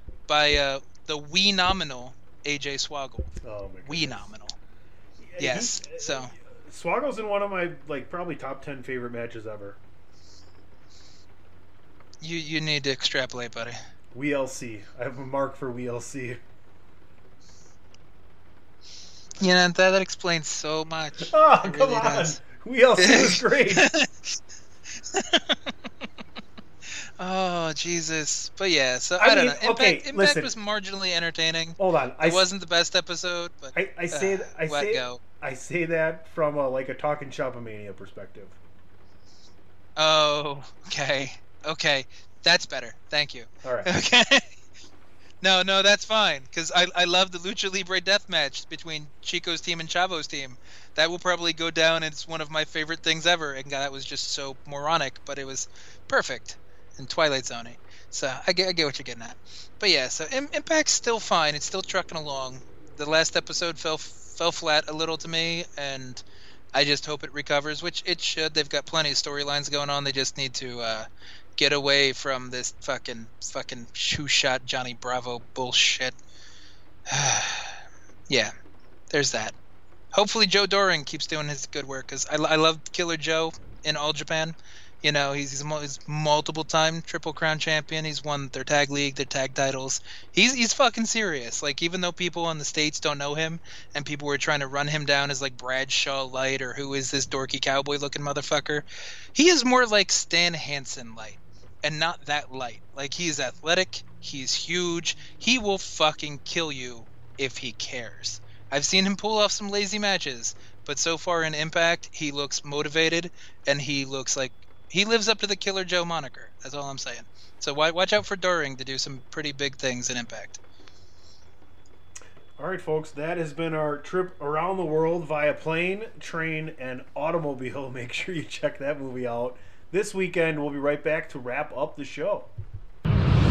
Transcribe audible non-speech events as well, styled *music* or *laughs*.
by uh, the wee nominal AJ Swoggle. Oh my Wee nominal. Yes. So Swoggle's in one of my like probably top ten favorite matches ever. you you need to extrapolate, buddy. WLC. I have a mark for WLC. You know that that explains so much. Oh, It come really on. does. WLC was *laughs* great. *laughs* oh Jesus! But yeah, so I, I don't know. Impact, okay, Impact listen. was marginally entertaining. Hold on. I it wasn't the best episode, but I, I say uh, I say go. I say that from a like a talking shop mania perspective. Oh, okay, okay. That's better. Thank you. All right. *laughs* Okay. No, no, that's fine because I I love the lucha libre death match between Chico's team and Chavo's team. That will probably go down as one of my favorite things ever, and that was just so moronic, but it was perfect and Twilight Zone. So I get I get what you're getting at. But yeah, so Im- Impact's still fine. It's still trucking along. The last episode fell fell flat a little to me, and I just hope it recovers, which it should. They've got plenty of storylines going on. They just need to uh, get away from this fucking fucking shoe shot Johnny Bravo bullshit. *sighs* yeah, there's that. Hopefully Joe Doering keeps doing his good work because I, I love Killer Joe in All Japan. You know, he's, he's, he's multiple time Triple Crown champion. He's won their tag league, their tag titles. He's he's fucking serious. Like even though people in the states don't know him and people were trying to run him down as like Bradshaw Light or who is this dorky cowboy looking motherfucker, he is more like Stan Hansen Light and not that light. Like he's athletic, he's huge. He will fucking kill you if he cares. I've seen him pull off some lazy matches, but so far in Impact, he looks motivated and he looks like he lives up to the Killer Joe moniker. That's all I'm saying. So wa- watch out for Doering to do some pretty big things in Impact. All right, folks, that has been our trip around the world via plane, train, and automobile. *laughs* Make sure you check that movie out. This weekend, we'll be right back to wrap up the show.